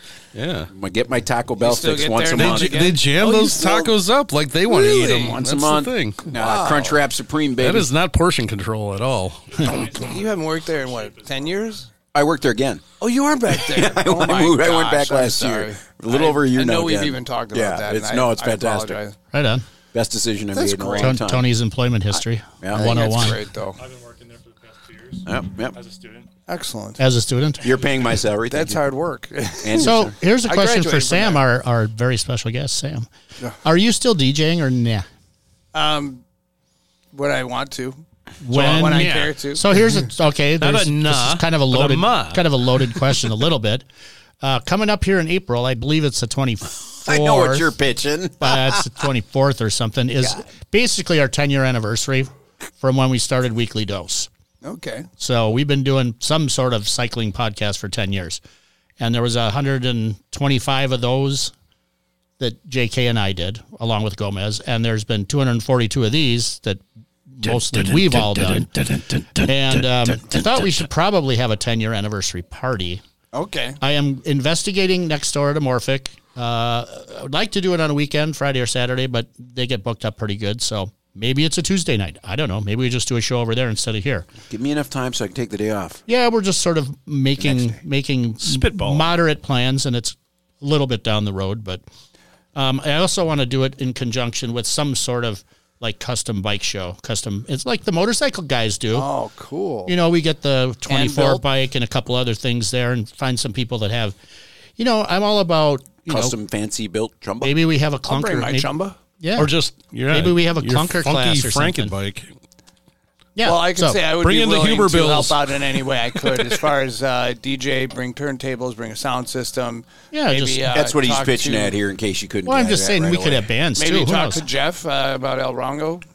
Yeah, I get my Taco Bell still fix get once there a now? they, month. j- they jam Oh, you those still- tacos up like they want to eat them Once That's a month. The thing. Nah, Crunch Wrap Supreme, baby. That is not portion control at all. You haven't worked there in what, ten years? I worked there again. Oh, you are back there. I, oh my moved, I went gosh, back I'm last sorry. year. A little over a year I know now we've again. even talked about yeah, that. It's, and I- no, it's I fantastic. apologize. Right on. Best decision I've That's made in a great. Ton- long time. Tony's employment history Yeah. I think it's That's 101 great though. I've been working there for the past two years Yep, yep. as a student. Excellent. as a student. You're paying my salary. thank That's you. hard work. And So here's a I question for graduated from Sam, our, our very special guest, Sam. Are you still DJing or nah? um, what I want to. When, when I yeah. care to. So here's a okay. Not there's- a nah, this is kind of a but a loaded, ma. kind of a loaded question, a little bit. Uh, coming up here in April, I believe it's the twenty fourth. I know what you're pitching. uh, it's the 24th or something, is basically our 10 year anniversary from when we started Weekly Dose. okay. So we've been doing some sort of cycling podcast for 10 years. And there was 125 of those that JK and I did, along with Gomez. And there's been 242 of these that mostly we've all done. And um, I thought we should probably have a 10 year anniversary party. Okay. I am investigating next door to Morphic. Uh, I would like to do it on a weekend, Friday or Saturday, but they get booked up pretty good. So Maybe it's a Tuesday night. I don't know. Maybe we just do a show over there instead of here. Give me enough time so I can take the day off. Yeah, we're just sort of making making Spitball. moderate plans, and it's a little bit down the road. But um, I also want to do it in conjunction with some sort of like custom bike show. Custom, it's like the motorcycle guys do. Oh, cool. You know, we get the 24 built. bike and a couple other things there, and find some people that have. You know, I'm all about you know, Custom fancy built jumbo. Maybe we have a I'll clunker. bring my maybe, chumba. Yeah. Or just yeah, Maybe we have a your clunker funky class or something. Franken bike. yeah. Well, I can so- say I would bring be in the willing Huber to bills. help out in any way I could, as far as uh, DJ, bring turntables, bring a sound system. Yeah, maybe, just- uh, That's what he's talk pitching to, at here. In case you couldn't. Well, I'm gather just that saying right we away. could have bands Maybe too. Who talk knows? to Jeff uh, about El Rongo.